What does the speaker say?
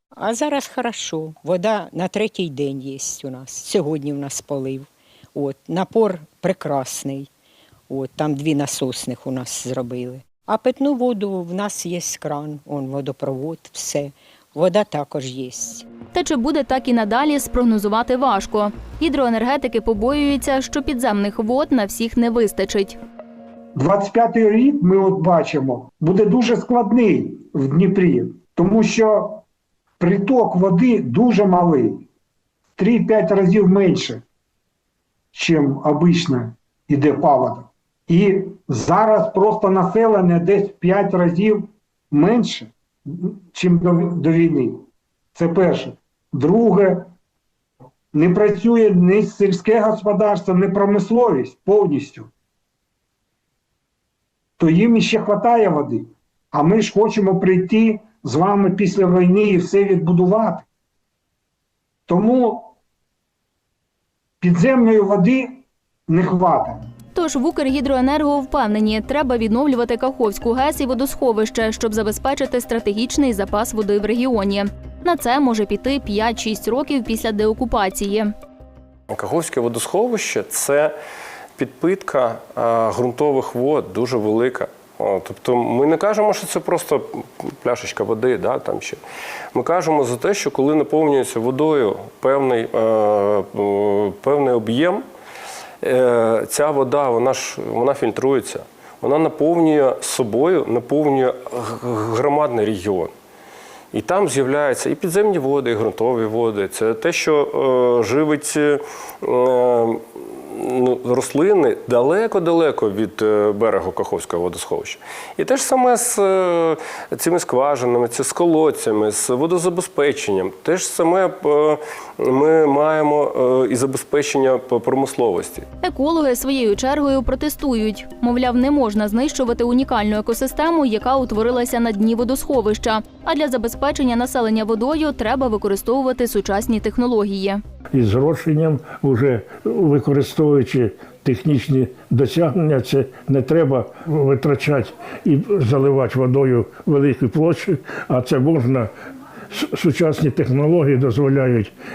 А зараз хорошо. Вода на третій день є у нас. Сьогодні в нас полив. От, напор прекрасний. От, там дві насосних у нас зробили. А питну воду в нас є кран, он водопровод, все. Вода також є. Та чи буде так і надалі, спрогнозувати важко. Гідроенергетики побоюються, що підземних вод на всіх не вистачить. 25-й рік ми от бачимо, буде дуже складний в Дніпрі, тому що приток води дуже малий, 3-5 разів менше, чим обично йде паводок. І зараз просто населення десь 5 разів менше, чим до, до війни. Це перше. Друге, не працює ні сільське господарство, ні промисловість повністю то їм іще вистачає води. А ми ж хочемо прийти з вами після війни і все відбудувати. Тому підземної води не хватає. Тож в Укргідроенерго впевнені, треба відновлювати Каховську ГЕС і водосховище, щоб забезпечити стратегічний запас води в регіоні. На це може піти 5-6 років після деокупації. Каховське водосховище це підпитка е, ґрунтових вод дуже велика. Тобто ми не кажемо, що це просто пляшечка води, да, там ще. Ми кажемо за те, що коли наповнюється водою певний, е, певний об'єм, ця вода вона ж вона фільтрується, вона наповнює собою, наповнює громадний регіон. І там з'являються і підземні води, і ґрунтові води. Це те, що е, живить е, ну, рослини далеко-далеко від е, берегу Каховського водосховища. І те ж саме з е, цими скважинами, це з колодцями, з водозабезпеченням. Те ж саме е, ми маємо і забезпечення промисловості. Екологи своєю чергою протестують. Мовляв, не можна знищувати унікальну екосистему, яка утворилася на дні водосховища. А для забезпечення населення водою треба використовувати сучасні технології. і зрошенням, вже використовуючи технічні досягнення, це не треба витрачати і заливати водою великі площі, а це можна. Сучасні технології дозволяють